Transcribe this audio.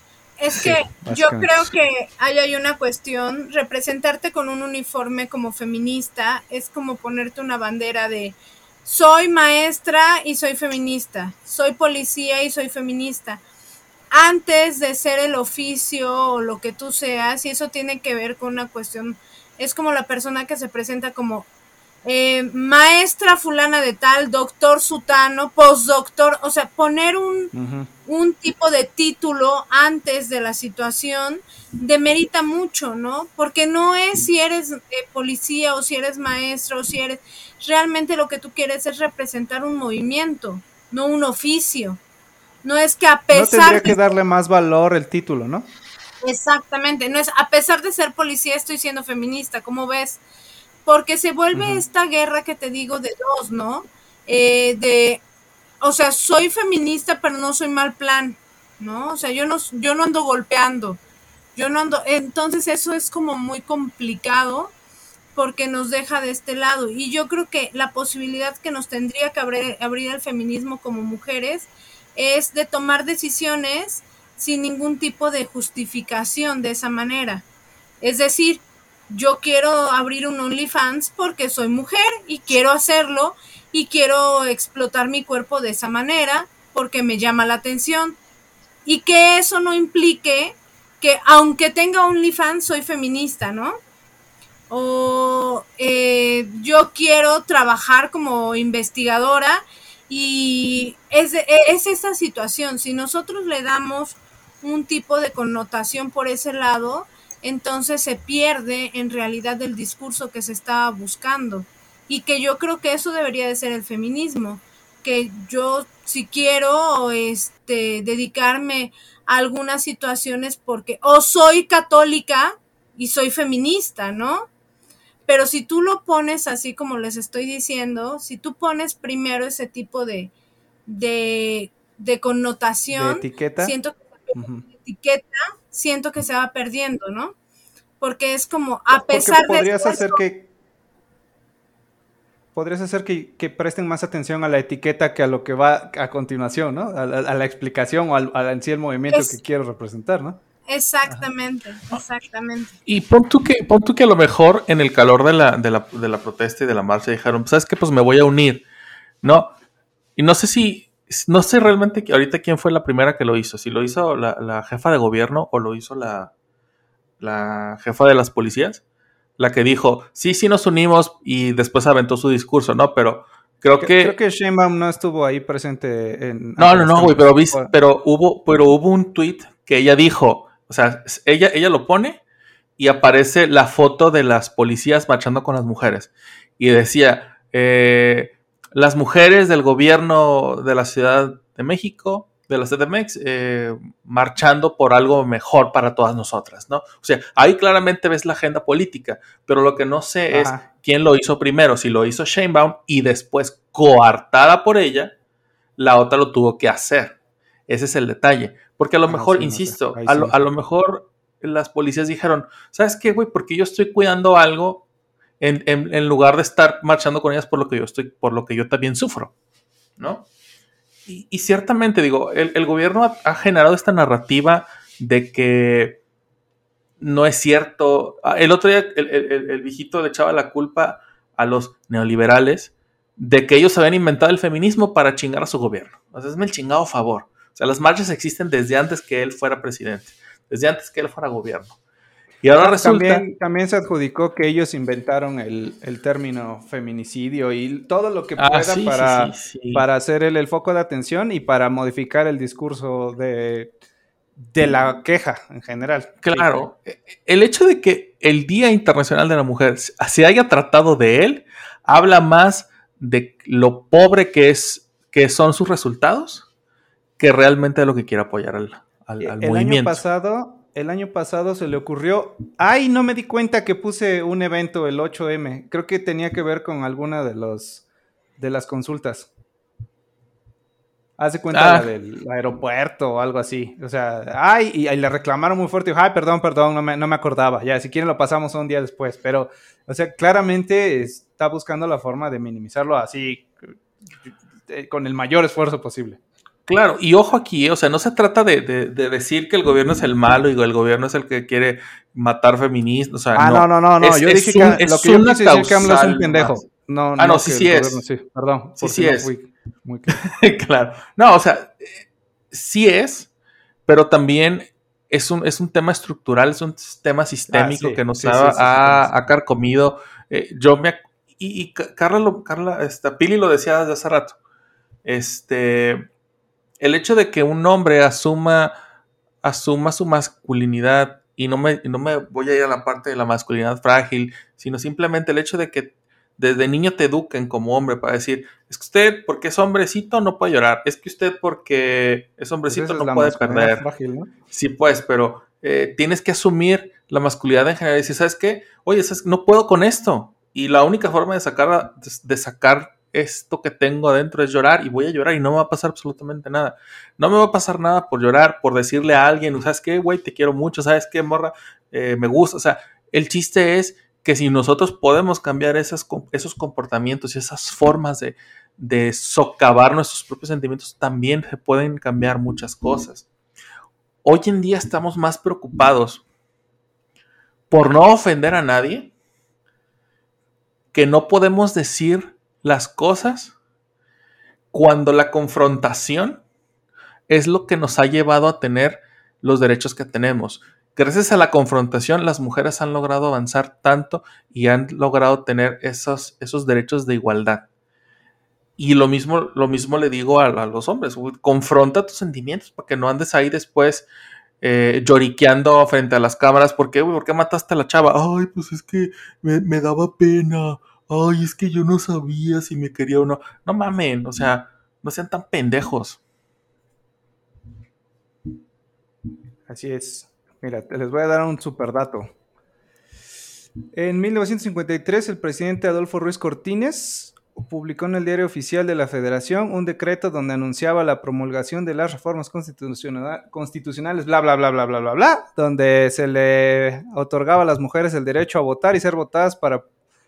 Es Sí, que yo creo que ahí hay una cuestión, representarte con un uniforme como feminista es como ponerte una bandera de soy maestra y soy feminista, soy policía y soy feminista. Antes de ser el oficio o lo que tú seas, y eso tiene que ver con una cuestión, es como la persona que se presenta como eh, maestra fulana de tal, doctor sutano, postdoctor, o sea, poner un, un tipo de título antes de la situación demerita mucho, ¿no? Porque no es si eres eh, policía o si eres maestro o si eres... Realmente lo que tú quieres es representar un movimiento, no un oficio. No es que a No pesar tendría de que darle más valor el título, ¿no? Exactamente, no es a pesar de ser policía estoy siendo feminista, ¿cómo ves? Porque se vuelve esta guerra que te digo de dos, ¿no? Eh, de, o sea, soy feminista pero no soy mal plan, ¿no? O sea, yo no, yo no ando golpeando, yo no ando, entonces eso es como muy complicado porque nos deja de este lado y yo creo que la posibilidad que nos tendría que abrir, abrir el feminismo como mujeres es de tomar decisiones sin ningún tipo de justificación de esa manera. Es decir, yo quiero abrir un OnlyFans porque soy mujer y quiero hacerlo y quiero explotar mi cuerpo de esa manera porque me llama la atención y que eso no implique que aunque tenga OnlyFans soy feminista, ¿no? O eh, yo quiero trabajar como investigadora y es, es esa situación. Si nosotros le damos un tipo de connotación por ese lado, entonces se pierde en realidad el discurso que se está buscando. Y que yo creo que eso debería de ser el feminismo. Que yo si quiero este dedicarme a algunas situaciones porque o soy católica y soy feminista, ¿no? Pero si tú lo pones así como les estoy diciendo, si tú pones primero ese tipo de, de, de connotación, De etiqueta. siento que etiqueta, siento que se va perdiendo, ¿no? Porque es como, a pesar de podrías esfuerzo- hacer que podrías hacer que, que presten más atención a la etiqueta que a lo que va a continuación, ¿no? A, la- a la explicación o al, al- en sí el movimiento Es- que quiero representar, ¿no? Exactamente, exactamente. Y pon tú, que, pon tú que a lo mejor en el calor de la, de la, de la protesta y de la marcha dijeron, ¿sabes qué? Pues me voy a unir. No, y no sé si, no sé realmente ahorita quién fue la primera que lo hizo, si lo hizo la, la jefa de gobierno o lo hizo la, la jefa de las policías, la que dijo, sí, sí nos unimos y después aventó su discurso, ¿no? Pero creo que... Creo que Sheinbaum no estuvo ahí presente en... No, no, no, güey, pero, pero, hubo, pero hubo un tweet que ella dijo, o sea, ella, ella lo pone y aparece la foto de las policías marchando con las mujeres. Y decía, eh, las mujeres del gobierno de la Ciudad de México, de la CDMX, eh, marchando por algo mejor para todas nosotras, ¿no? O sea, ahí claramente ves la agenda política, pero lo que no sé es quién lo hizo primero, si lo hizo Sheinbaum y después coartada por ella, la otra lo tuvo que hacer. Ese es el detalle. Porque a lo ah, mejor, insisto, a, lo, a lo mejor las policías dijeron, ¿sabes qué, güey? Porque yo estoy cuidando algo en, lugar de estar marchando con ellas por lo que yo estoy, por lo que yo también sufro, ¿no? Y, ciertamente, digo, el, gobierno ha, generado esta narrativa de que no es cierto. Ah, el otro día el, el, viejito le echaba la culpa a los neoliberales de que ellos habían inventado el feminismo para chingar a su gobierno. O sea, es el chingado favor. O sea, las marchas existen desde antes que él fuera presidente, desde antes que él fuera gobierno. Y ahora resulta... También, se adjudicó que ellos inventaron el, término feminicidio y todo lo que ah, pueda para, para hacer el, foco de atención y para modificar el discurso de, de la queja en general. Claro, el hecho de que el Día Internacional de la Mujer se haya tratado de él, habla más de lo pobre que, es, que son sus resultados que realmente de lo que quiere apoyar al, al, al el año pasado el año pasado se le ocurrió, ay, no me di cuenta que puse un evento el 8M. Creo que tenía que ver con alguna de los de las consultas. Hace cuenta ah. del aeropuerto o algo así. O sea, ay, y, le reclamaron muy fuerte. Ay, perdón, perdón, no me, no me acordaba. Ya, si quieren lo pasamos un día después. Pero, o sea, claramente está buscando la forma de minimizarlo así, eh, con el mayor esfuerzo posible. Claro, y ojo aquí, o sea, no se trata de, decir que el gobierno es el malo y el gobierno es el que quiere matar feministas. O sea, ah, no, no, no, no. yo dije que lo que yo quise decir que AMLO es un pendejo. No, ah, no, sí, sí es. sí, perdón. Sí, sí es. muy claro. No, o sea, sí es, pero también es un, es un tema estructural, es un tema sistémico ah, que nos ha, ha, carcomido. Eh, yo me. Y, y Carla, lo, Carla esta, Pili lo decía desde hace rato. Este el hecho de que un hombre asuma, asuma su masculinidad, y no me, no me voy a ir a la parte de la masculinidad frágil, sino simplemente el hecho de que desde niño te eduquen como hombre para decir, es que usted porque es hombrecito no puede llorar, es que usted porque es hombrecito no puede perder. Sí, pues, pero eh, tienes que asumir la masculinidad en general y decir, ¿sabes qué? Oye, no puedo con esto. Y la única forma de sacar, de sacar esto que tengo adentro es llorar y voy a llorar y no me va a pasar absolutamente nada. No me va a pasar nada por llorar, por decirle a alguien, ¿sabes qué, güey? Te quiero mucho, ¿sabes qué, morra? Eh, me gusta. O sea, el chiste es que si nosotros podemos cambiar esos comportamientos y esas formas de, de socavar nuestros propios sentimientos, también se pueden cambiar muchas cosas. Hoy en día estamos más preocupados por no ofender a nadie que no podemos decir las cosas cuando la confrontación es lo que nos ha llevado a tener los derechos que tenemos. Gracias a la confrontación, las mujeres han logrado avanzar tanto y han logrado tener esos, esos derechos de igualdad. Y lo mismo, lo mismo le digo a, los hombres, confronta tus sentimientos para que no andes ahí después eh, lloriqueando frente a las cámaras. ¿Por qué, ¿Por qué mataste a la chava? Ay, pues es que me, me daba pena ay, es que yo no sabía si me quería o no. No mamen, o sea, no sean tan pendejos. Así es. Mira, les voy a dar un super dato. En 1953, el presidente Adolfo Ruiz Cortines publicó en el diario oficial de la Federación un decreto donde anunciaba la promulgación de las reformas constitucionales, bla, bla, bla, bla, bla, bla, bla, donde se le otorgaba a las mujeres el derecho a votar y ser votadas para